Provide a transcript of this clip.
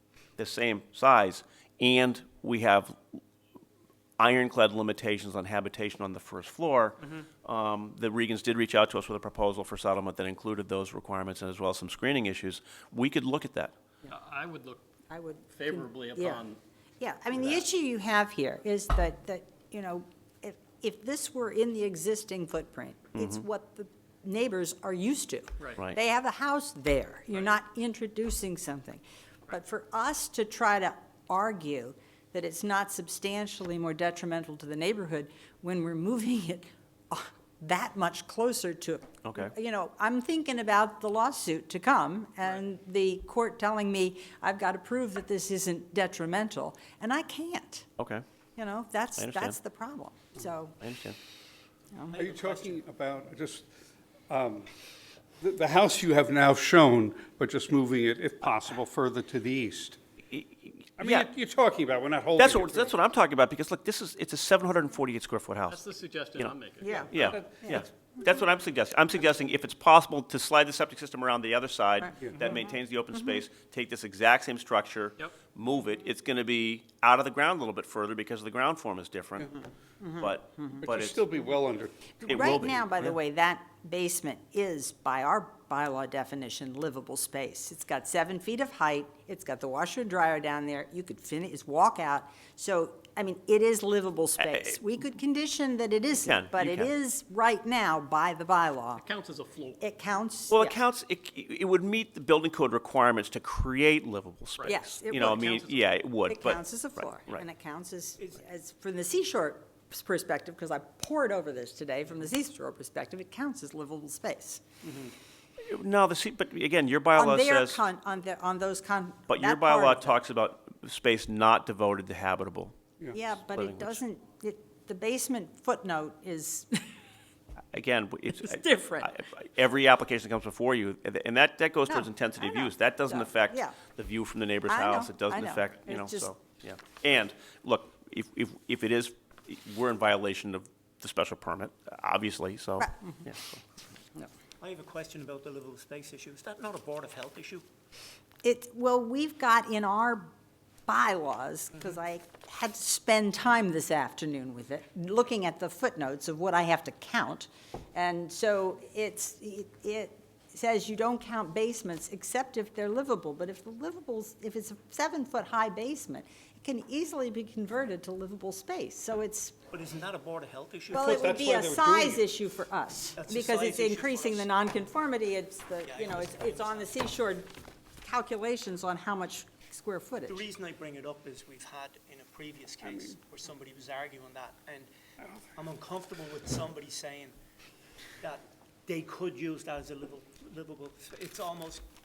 the same size, and we have ironclad limitations on habitation on the first floor. Um, The Regans did reach out to us with a proposal for settlement that included those requirements and as well as some screening issues. We could look at that. I would look I would. con- favorably yeah. upon, Yeah, I mean, the issue you have here is that, that, you know, if, if this were in the existing footprint, it's what the neighbors are used to. Right. Right. They have a house there. You're Right. not introducing something. But for us to try to argue that it's not substantially more detrimental to the neighborhood when we're moving it uh, that much closer to. Okay. You know, I'm thinking about the lawsuit to come and the court telling me I've got to prove that this isn't detrimental, and I can't. Okay, You know, that's, I understand. that's the problem. So, I understand. Are you talking about just, um, the, the house you have now shown, but just moving it, if possible, further to the east? I mean, Yeah. you're- you're talking about, we're not holding That's it what, to that's it. what I'm talking about, because look, this is, it's a 748 square foot that's house. the suggestion I'm making. yeah. Yeah, yeah. That's what I'm suggesting. I'm suggesting if it's possible to slide the septic system around the other side that maintains the open Mm-hmm. space, take this exact same structure, Yep. move it, it's going to be out of the ground a little bit further because the ground form is different, Mm-hmm. but, But but you'd it's, still be well under, it will Right be, now, by the yeah. way, that basement is, by our bylaw definition, livable space. It's got seven feet of height, it's got the washer and dryer down there, you could finish, walk out. So, I mean, it is livable space. We could condition that it can, isn't, but you it can. is right now by the bylaw. It counts as a floor. It counts. Well, yeah. it counts, it, it would meet the building code requirements to create livable space. Yes, it You know, I would. mean, Counts as a- yeah, it would, It but- counts as a right, floor, right. and it counts as, as, from the seashore perspective, because I poured over this today, from the seashore perspective, it counts as livable space. No, the, se- but again, your On bylaw their says, con, on the, on those con. but your that part bylaw of it. talks about space not devoted to habitable. Yeah, but Living, it which- doesn't, it, the basement footnote is, Again, w- it's. It's I- different. I- I- Every application that comes before you, and- and that, that goes towards No, intensity I of know. use. That doesn't So, affect yeah. the view from the neighbor's I know, house. It I doesn't know. affect, you It's know, just- so, yeah. And, look, if, if, if it is, we're in violation of the special permit, obviously, so, Right. yeah, so. I have a question about the livable space issue. Is that not a Board of Health issue? it, well, we've got in our bylaws, because I had to spend time this afternoon with it, looking at the footnotes of what I have to count. And so it's, it- it says you don't count basements except if they're livable. But if the livables, if it's a seven-foot-high basement, it can easily be converted to livable space. So it's, But isn't that a Board of Health issue? well, it would that's be why a they were doing size it. issue for us, That's a because size it's issue for increasing the us. nonconformity, it's the, Yeah, I you know, it's, understand, it's on the seashore calculations on how much square The footage. reason I bring it up is we've had in a previous case where somebody was arguing that, and I'm uncomfortable with somebody saying that they could use that as a livable, livable, it's almost